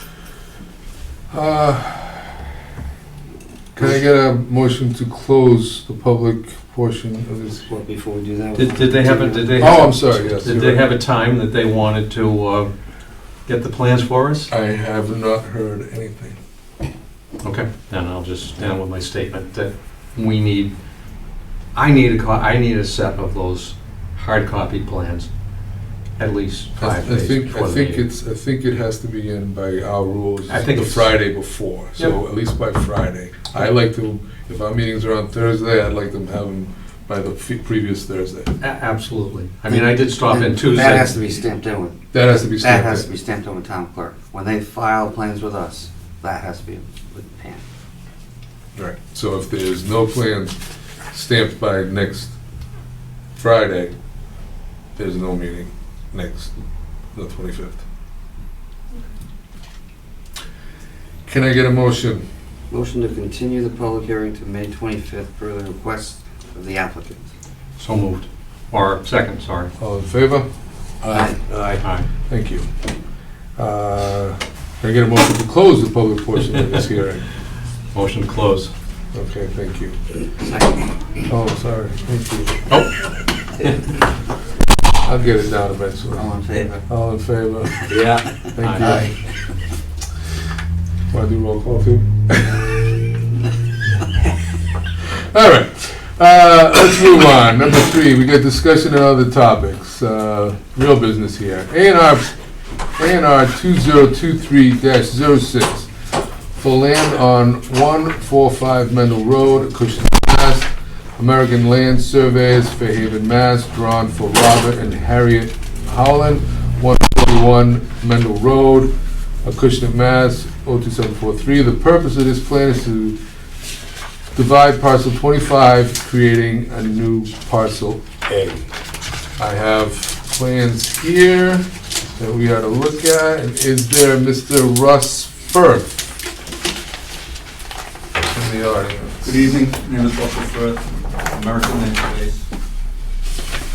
Uh, Can I get a motion to close the public portion of this? Well, before we do that. Did, did they have, a- did they? have- Oh, I'm sorry, yes. Did you're they right. have a time that they wanted to uh, get the plans for us? I have not heard anything. Okay, then I'll just stand with my statement that we need, I need a, co- I need a set of those hard copy plans, at least I I five days think, before I the think meeting. it's, I think it has to be in by our rules, I think the it's- Friday before, so at least by Friday. I like to, if our meetings are on Thursday, I'd like them to have them by the fe- previous Thursday. A- Absolutely. I mean, I did stop in That has to Tuesday. be stamped in with, That has to be that stamped has in. to be stamped in with town clerk. When they file plans with us, that has to be with Pam. Right, so if there's no plans stamped by next Friday, there's no meeting next, the 25th. Can I get a motion? Motion to continue the public hearing to May 25th per the request of the applicant. So moved. Or second, sorry. All in favor? Aye. Thank you. Uh, Can I get a motion to close the public portion of this hearing? Motion to close. Okay, thank you. Second. Oh, sorry, thank you. Oh, I'll get it down eventually. All in favor? All in favor? yeah. Aye. Thank you. Want to do roll call too? All right, uh, let's move on. Number three, we got discussion on other topics. Uh, real business here. A and R, A and R two zero two three 6 for land on one four five Mendel Road, Cushing, Mass. American Land Surveyors, Fairhaven, Mass, drawn for Robert and Harriet Howland, 141 Mendel Road, Acushnet, Mass, 02743. The purpose of this plan is to divide parcel 25, creating a new parcel A. I have plans here that we are to look at. And Is there Mr. Russ Firth in the audience? Good evening, my name is Russell Firth, American Land Surveys.